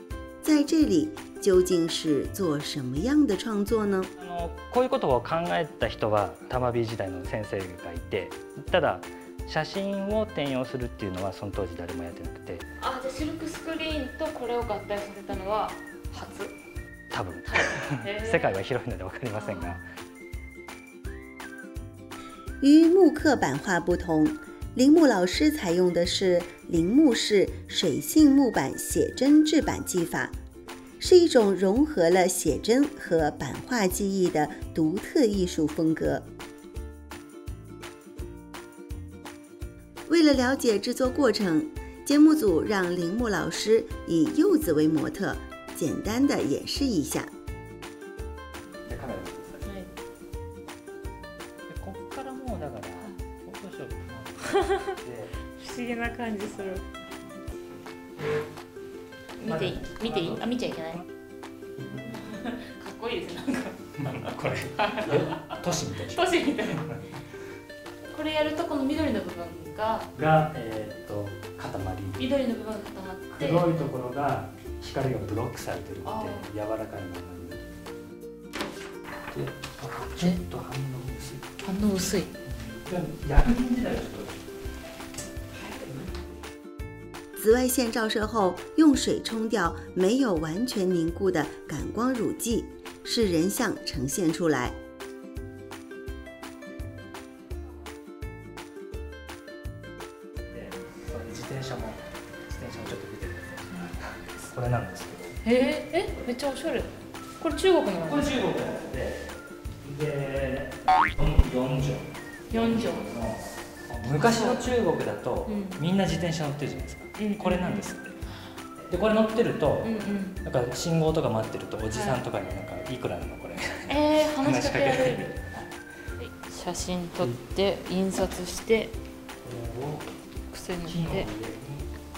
在这里究竟是做什么样的创作呢？あのこういうことを考えた人は玉美時代の先生がいてただ写真を転用するっていうのはその当時誰もやってなくてあ、じゃあシルクスクリーンとこれを合体させたのは hot 多分太，世界会広变的，我跟你们现在。与木刻版画不同，铃木老师采用的是铃木式水性木板写真制版技法，是一种融合了写真和版画技艺的独特艺术风格。为了了解制作过程，节目组让铃木老师以柚子为模特。简单的演示一下。こっからもうだからフォトショップで不思議な感じする。見ていい？見ていい？あ見ちゃいけない？かっこいいですねなんか。これ。都市みたい都市みたいな。これやるとこの緑の部分がが、えー、と塊緑の部分が固まって黒いところが光被阻塞掉了，变得柔软。有点反应，反。紫外线照射后，用水冲掉没有完全凝固的感光乳剂，使人像呈现出来。めっちゃおしゃれ。これ中国の？これ中国のやつでで4畳4畳の昔の中国だと、うん。みんな自転車乗ってるじゃないですか、うんこれなんです。でこれ乗ってると、うんうん。なんか信号とか待ってるとおじさんとかになんかいくらなのこれえー、話しかけられる。る写真撮って印刷して癖塗って。